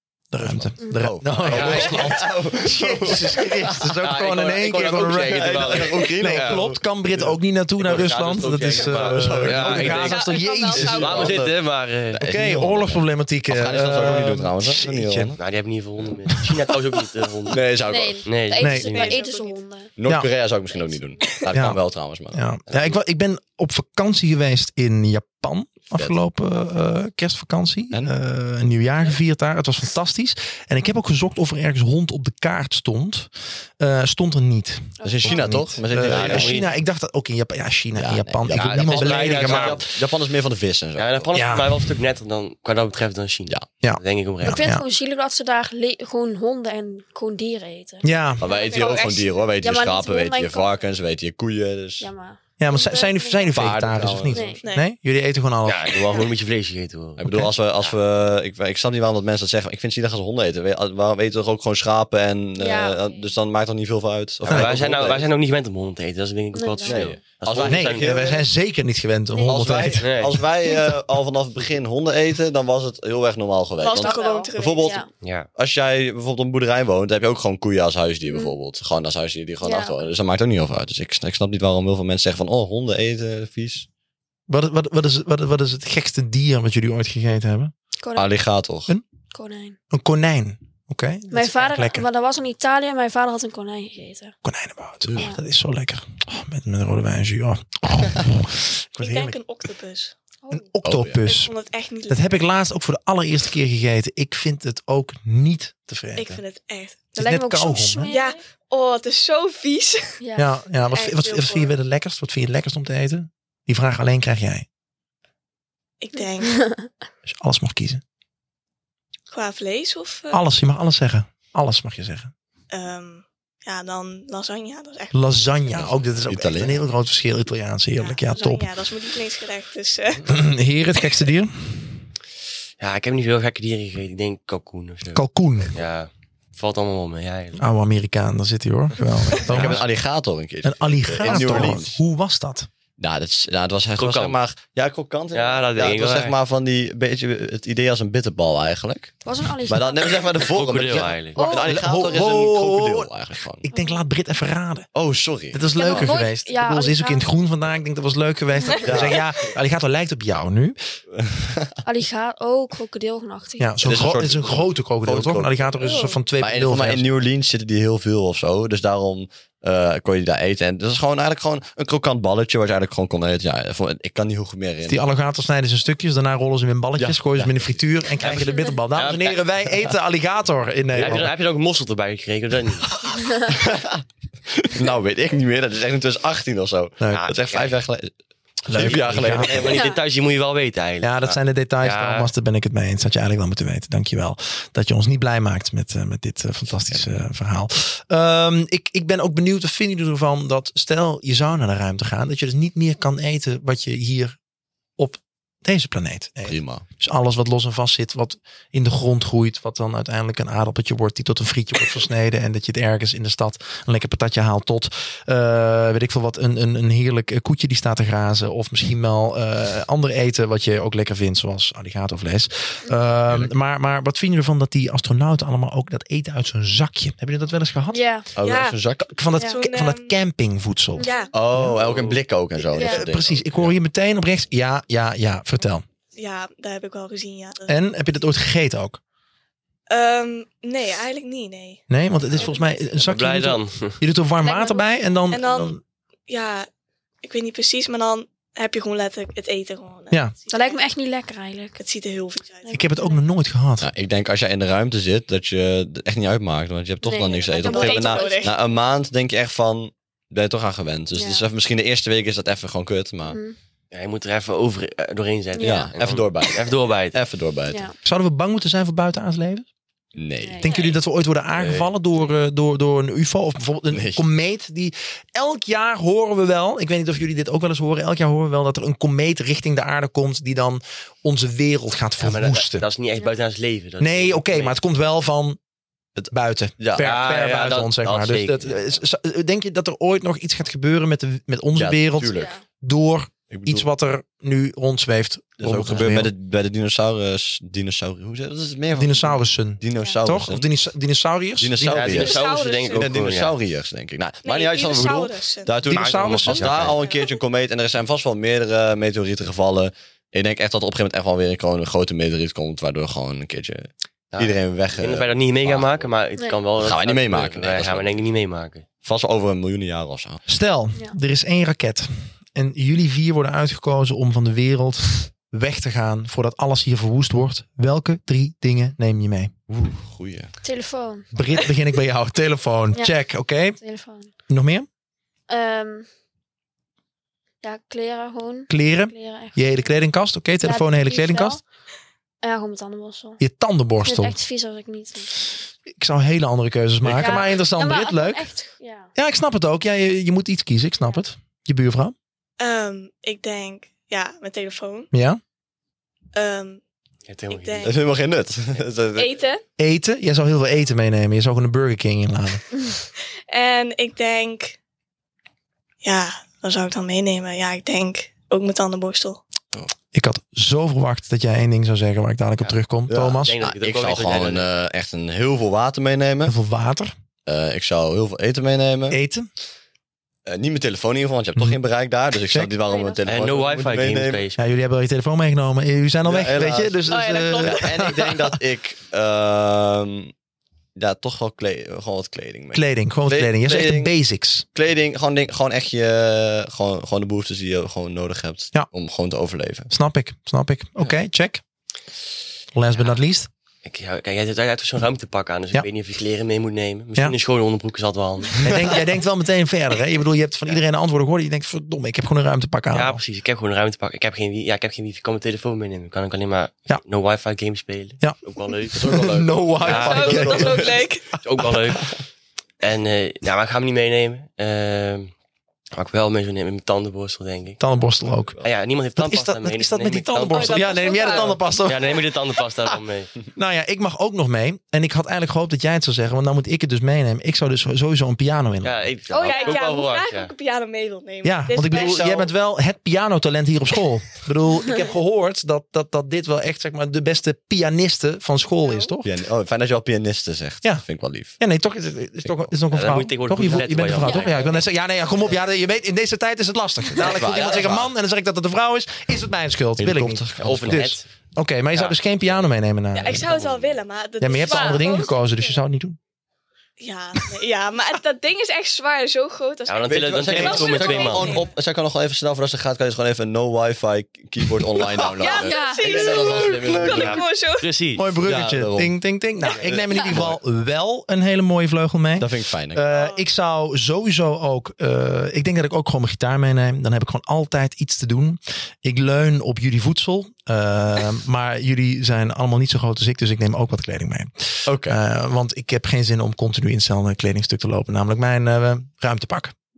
De ruimte. De ru- Oh. Nou, ja. Jezus Het is ook Ja, ik gewoon wou- in ik één wou keer dat gewoon ook een zeggen, rug- terwijl- Nee, Ja. klopt. Kan Brit ook niet naartoe naar Ja, Rusland? dat is Dat is. dus ook eh, tegen- ja, ik ook in denk- Gaza is toch dat kan wel. jezus. Laat maar zitten, maar... eh, Oké, oorlogsproblematiek. eh, Afghanistan zou ik ook niet doen eh, trouwens, hè? Dat is ook niet heel shit. handig. Nou, die hebben niet veel honden meer. China trouwens ook niet eh, honden. Nee, zou ik Nee, ook. Nee. daar Nee. eten ze, daar Nee. eten ze honden. Noord-Korea zou ik misschien ook niet doen. Nou, dat Ja. kan wel trouwens. Maar Ja. Ja, ik, wa- ik ben op vakantie geweest in Japan. Afgelopen eh, kerstvakantie. En? Eh, een nieuwjaar gevierd daar. Het was fantastisch. En ik heb ook gezocht of er ergens hond op de kaart stond. Eh, stond er niet. Dat is in China Niet. toch? Maar zit Eh, die- ja, Ja, dat moet je- China. Ik dacht dat ook in Japan. Ja, China Ja, en nee, Japan. ja, ik wil ja, niemand dat is beledigen, belangrijk, maar... ja. Japan is meer van de vis en zo. Ja, Japan is Ja. voor mij wel een stuk netter dan, qua dat betreft dan China. Ja. Ja. Dat denk ik Ik oprecht. vind Ja. het gewoon zielig dat ze daar le- gewoon honden en gewoon dieren eten. Ja, Maar wij eten hier ook gewoon dieren hoor. Wij eten Ja, hier maar niet schapen, wij eten hier online varkens, wij eten hier koeien. Dus... Ja, maar... ja maar zijn, zijn jullie- zijn jullie Paarden vegetarisch of niet? Nee. Nee. Jullie eten gewoon alles? Ja, ik wil wel gewoon een beetje vlees gegeten worden. Ik bedoel, als we, als we, ik, ik snap niet waarom dat mensen dat zeggen. maar Ik vind het zielig als ze honden eten. We- Waarom eten we toch ook gewoon schapen? En, eh, Ja. Dus dan maakt het niet veel van uit. Of Ja, wij wij, ook zijn nou, wij honden zijn ook niet gewend om honden te eten. Dat is denk ik ook Nee, wel het nee. verschil. Nee. Als wij- honden Nee, zijn- nou- heel wij zijn zeker niet gewend om Nee. honderd Als te wij, eten. Nee. als wij eh, al vanaf het begin honden eten, dan was het heel erg normaal geweest. was Want dat gewoon terug. bijvoorbeeld, Ja. Ja. als jij bijvoorbeeld op een boerderij woont, dan heb je ook gewoon koeien als huisdier Mm. bijvoorbeeld. Gewoon als huisdier die gewoon Ja. achter. Dus dat maakt ook niet heel veel uit. Dus ik, ik snap niet waarom heel veel mensen zeggen van, oh, honden eten, vies. Oh, Wat, wat, wat, is, wat, wat is het gekste dier wat jullie ooit gegeten hebben? Konijn. Alligator. Oh. konijn. Een konijn. Oké. dat is Mijn echt vader, lekker. maar dat was in Italië en mijn vader had een konijn gegeten. konijnenbout. Ja. Oh, dat is zo lekker. Oh, met, met rode wijnjus. Oh. Oh. Ik word Ik denk Oh, heerlijk. een octopus. Oh, Een octopus. Ik vond het echt niet Dat lekker. heb ik laatst ook voor de allereerste keer gegeten. Ik vind het ook niet tevreden. Ik vind het echt... is Dat lijkt net me ook zo kauwgom, hè? smerig. Ja. Oh, het is zo vies. Ja. Ja, ja. Wat, Echt wat, wat heel vind je weer het lekkerst? Wat vind je het lekkerst om te eten? Die vraag alleen krijg jij. Ik denk, Als je alles mag kiezen. qua vlees of... eh, Alles, je mag alles zeggen. Alles mag je zeggen. ehm, ja, dan lasagne. Dat is echt... Lasagne, ook dat is ook echt Italiaan. een heel groot verschil. Italiaans, heerlijk. Ja, lasagne, top. dat is mijn lievelingsgerecht. Dus eh, Oh, Heer, het gekste dier? Ja, ik heb niet veel gekke dieren gegeten. Ik denk kalkoen of zo. Kalkoen. ja, valt allemaal wel mee Ah, eigenlijk. Oude Amerikaan, daar zit hij hoor. Geweldig. Ik heb Thomas. een alligator een keer. Een In New alligator. Orleans. Hoe was dat? Nou, dat, is, nou, het was echt wel, zeg Krokant. maar... Ja, krokant. Ja, dat denk het ik was wel, zeg maar van die... Beetje het idee als een bitterbal eigenlijk. Was een alligator. Maar dan neem zeg maar de vorm. Krokodil Ja, eigenlijk. Oh, Een Ho- alligator is ho- een ho- krokodil eigenlijk gewoon. Ik denk, laat Brit even raden. Oh, sorry. Dat is heb leuker nog nooit- geweest. ja, ik bedoel, ze is ook in het alligator. groen vandaag. Ik denk dat was leuk geweest. Dat ja. Zeggen, ja, de alligator lijkt op jou nu. Alligator. Oh, krokodilgenachtig. Ja, zo'n Het is een gro- soort- het is een grote krokodil, grote toch? Een krokodil. alligator Oh. is een soort van 2.0 Maar in, maar in versie. New Orleans zitten die heel veel of zo. Dus daarom eh, kon je die daar eten. En dat is gewoon eigenlijk gewoon een krokant balletje wat je eigenlijk gewoon kon eten. Ja, ik vond- ik kan niet heel goed meer in. Die alligator snijden ze in stukjes, daarna rollen ze hem in balletjes, Ja. gooien ze hem in de frituur en krijgen de bitterbal. Dames en heren, wij eten alligator in heb, je, dan- Nederland. heb je dan ook mossel erbij gekregen? Of dat niet? Nou, weet ik niet meer. Dat is echt in 2018 of zo. Nee. dat is echt vijf jaar geleden. Leuk. Zeven jaar geleden. Nee, maar die Ja. details die moet je wel weten eigenlijk. Ja, dat zijn de details. Ja. Thomas, daar ben ik het mee eens. Dat je eigenlijk wel moeten weten. Dankjewel dat je ons niet blij maakt met, eh, met dit eh, fantastische eh, verhaal. Ehm, ik, ik ben ook benieuwd, wat vinden jullie ervan dat stel je zou naar de ruimte gaan, dat je dus niet meer kan eten wat je hier op deze planeet eet. Prima. Dus alles wat los en vast zit, wat in de grond groeit, wat dan uiteindelijk een aardappeltje wordt, die tot een frietje wordt versneden. En dat je het ergens in de stad een lekker patatje haalt tot, eh, weet ik veel wat, een, een, een heerlijk eh, koetje die staat te grazen. Of misschien wel eh, ander eten wat je ook lekker vindt, zoals alligatorvlees. Ehm, maar, maar wat vind je ervan dat die astronauten allemaal ook dat eten uit zo'n zakje? Hebben jullie dat wel eens gehad? Ja. Oh, Ja. dat is een zak. Van, dat, Ja. ca- van dat Zo'n, ehm, campingvoedsel. ja, Oh, en ook een blik ook en zo. dat Ja. soort Eh, dingen. precies, ik hoor hier meteen op rechts. Ja, ja, ja, vertel. ja, dat heb ik wel gezien, ja. Dat- En heb je dat ooit gegeten ook? Ehm, nee, eigenlijk niet, nee. Nee, want het is volgens mij een zakje. Blij moet- dan. Je doet er warm Lijkt me water goed. bij en dan, En dan- Ja, ik weet niet precies, maar dan heb je gewoon letterlijk het eten gewoon. Ja. Het ziet- Dat lijkt me echt niet lekker eigenlijk. Het ziet er heel vies uit. Ik heb het ook nog nooit gehad. Nou, ik denk als jij in de ruimte zit, dat je het echt niet uitmaakt. Want je hebt toch Nee, dan niks te dan eten. Op een wordt gegeven het moment, eten na, na een maand denk je echt van, ben je toch aan gewend. Dus, Ja. het is even, misschien de eerste week is dat even gewoon kut. Ah, Maar Mm. Ja, je moet er even over, eh, doorheen zetten. ja, En dan- even doorbijten. Even doorbijten. Even doorbijten. Ja. Zouden we bang moeten zijn voor buitenaards leven? Nee. Nee. Denken jullie dat we ooit worden aangevallen door, eh, door, door een UFO of bijvoorbeeld een Nee. komeet? Die elk jaar horen we wel. Ik weet niet of jullie dit ook wel eens horen. Elk jaar horen we wel dat er een komeet richting de aarde komt die dan onze wereld gaat Ja, maar dat, verwoesten. dat is niet echt buiten ons leven. Dat is- nee, oké, maar het komt wel van het buiten. Ja. ver Ah, ver ja, buiten dat- ons, zeg dat maar. Dus zeker. dat, eh, is- is- denk je dat er ooit nog iets gaat gebeuren met, de, met onze Ja, wereld tuurlijk. Ja. door Ik bedoel, iets wat er nu rondzweeft? Dat is ook gebeurd met het, bij de dinosaurus. Dinosaurus. Hoe zeg dat? is het meer van? Dinosaurussen. Dinosaurus. Toch? Of dinos- dinosauriërs? Ja, Dinosauriërs. dinosaurussen denk ik ook Nee, gewoon, ja. dinosauriërs, denk ik. Nou, maar niet Nee, uit, je snapt wat ik bedoel. dinosaurussen. Daartoe Dinosaurus als is- daar al een keertje een komeet en er zijn vast wel meerdere meteorieten gevallen. Ik denk echt dat er op een gegeven moment echt wel weer een, gewoon een grote meteoriet komt, waardoor gewoon een keertje Ja. iedereen weg. Ik denk eh, dat wij dat niet mee gaan Ah. maken, maar het Nee. kan wel. Gaan wij niet meemaken, nee, Nee, dat gaan we snap denk ik niet meemaken. Vast wel over een miljoen jaar of zo. Stel, Ja. er is één raket. En jullie vier worden uitgekozen om van de wereld weg te gaan voordat alles hier verwoest wordt. Welke drie dingen neem je mee? Oeh, goeie. Telefoon. Brit, begin ik bij jou. Telefoon, Ja. check, oké. Telefoon. Nog meer? Ehm, ja, kleren gewoon. Kleren, Kleren echt. je hele kledingkast, oké. Telefoon, Ja, hele die kledingkast. wel. En ja, gewoon met tandenborstel. Je Ik vind tandenborstel. het echt vies als ik niet doe. Ik zou hele andere keuzes maken, Ja. maar interessant. Ja, maar Brit, leuk. Echt, ja. Ja, ik snap het ook. Ja, je, je moet iets kiezen, ik snap het. Je buurvrouw? Ehm, ik denk, ja, mijn telefoon. Ja. Ehm, Je hebt helemaal Ik geen denk- Dat is helemaal geen nut. eten. Eten. Jij zou heel veel eten meenemen. Je zou gewoon een Burger King inladen. En ik denk, ja, dan zou ik dan meenemen. Ja, ik denk ook mijn tandenborstel. Ik had zo verwacht dat jij één ding zou zeggen waar ik dadelijk op terugkom. Ja. Thomas, idee. Nou, dat ik ook zou weet dat jij gewoon dat- eh, echt een heel veel water meenemen. heel veel water, Eh, ik zou heel veel eten meenemen. eten. Eh, niet mijn telefoon in ieder geval, want je hebt toch geen bereik daar. Dus ik snap Mhm. Check. niet waarom mijn telefoon En Eh, no moet wifi game meenemen. space. Ja, jullie hebben wel je telefoon meegenomen. Eh, Jullie zijn al Ja, weg, weet helaas. je. Dus, Oh ja, dus, dat eh, klopt. Ja, en ik denk dat ik ehm, ja, toch wel kle- gewoon wat kleding mee. Kleding, gewoon wat Kle- kleding. Je zegt de kleding. basics. kleding, gewoon, ding, gewoon echt je, gewoon, gewoon de behoeftes die je gewoon nodig hebt Ja. om gewoon te overleven. Snap ik, snap ik. Oké, check. Last but not least. Ik, ja, kijk, jij zit uit zo'n ruimtepak aan, dus Ja. ik weet niet of je kleren mee moet nemen. Misschien Ja. een schone onderbroek is altijd wel handig. Jij denkt, jij denkt wel meteen verder. Hè? Je bedoel, je hebt van iedereen antwoorden gehoord. Je denkt, verdomme, ik heb gewoon een ruimtepak aan. Ja, precies. Ik heb gewoon een ruimtepak. Ik heb geen, wi- ja, ik heb geen wifi. Ik kan mijn telefoon meenemen. Ik kan ook alleen maar Ja. no wifi games spelen. Ja. Ook wel leuk. Dat is ook wel leuk. No wifi. Ja, Oh, oké. dat is ook leuk. Is ook wel leuk. En eh nou, maar ik ga hem niet meenemen. Ehm wat ik wel mee zou nemen, mijn tandenborstel, denk ik. Tandenborstel ook. Ah, ja, niemand heeft Wat is tandpasta dat, mee. is dus dat dan met die neem ik tand- tandenborstel? Oh, Ja, dat neem jij de was wel tandenpasta? Ja, dan neem je de tandpasta dan mee. Nou ja, ik mag ook nog mee. En ik had eigenlijk gehoopt dat jij het zou zeggen, want dan moet ik het dus meenemen. Ik zou dus sowieso een piano in. Ja, Ja, ik, Oh ja, ik ook ja, wel moet verwacht, eigenlijk ja. ook een piano mee wil nemen. Dit want ik is bedoel, best- jij bent wel het pianotalent hier op school. ik bedoel, ik heb gehoord dat, dat, dat dit wel echt zeg maar, de beste pianiste van school is, toch? Pian- oh, fijn dat je al pianiste zegt. Ja. Vind ik wel lief. Ja, nee, toch is, is, is toch, is nog een Ja, vrouw. dat moet tegenwoordig toch? Je, goed voelt- je letten bent een vrouw, waar je toch? aan Ja, ik wil net zeggen, ja, nee, ja, kom op. Ja, je weet, in deze tijd is het lastig. Dadelijk waar, voelt iemand ja, zich een dat is man en dan zeg ik dat het een vrouw is. Is het mijn schuld? Wil ik niet. Helikopter. Of een Dus. het. Oké, maar je zou Ja. dus geen piano meenemen naar. Ja, ik Ja, zou het wel willen, maar... Dat maar je is hebt al zwaar. andere dingen Oh, gekozen, dus je zou het niet doen. Ja, nee, ja maar het- dat ding is echt zwaar. Zo groot. Dat is Ja, maar dan echt- tillen dan Zou tillen we ik wel het gewoon met zo twee groot. man. gewoon op, zou ik er nog wel even snel voor als het gaat, kan je dus gewoon even een no wifi keyboard online downloaden. Ja, Ja. Ik precies. denk dat dat wel slim is. Kan ik Ja. gewoon zo... Precies. Mooi bruggetje. Ja, daarom. ding, ding, ding. Nou, ik neem in ieder geval wel een hele mooie vleugel mee. Dat vind ik fijn. denk ik. Eh, ik zou sowieso ook. eh, ik denk dat ik ook gewoon mijn gitaar meeneem. Dan heb ik gewoon altijd iets te doen. Ik leun op jullie voedsel. Eh, maar jullie zijn allemaal niet zo groot als ik. Dus ik neem ook wat kleding mee. Oké. Eh, want ik heb geen zin om continu in hetzelfde kledingstuk te lopen. Namelijk mijn eh, ruimtepak.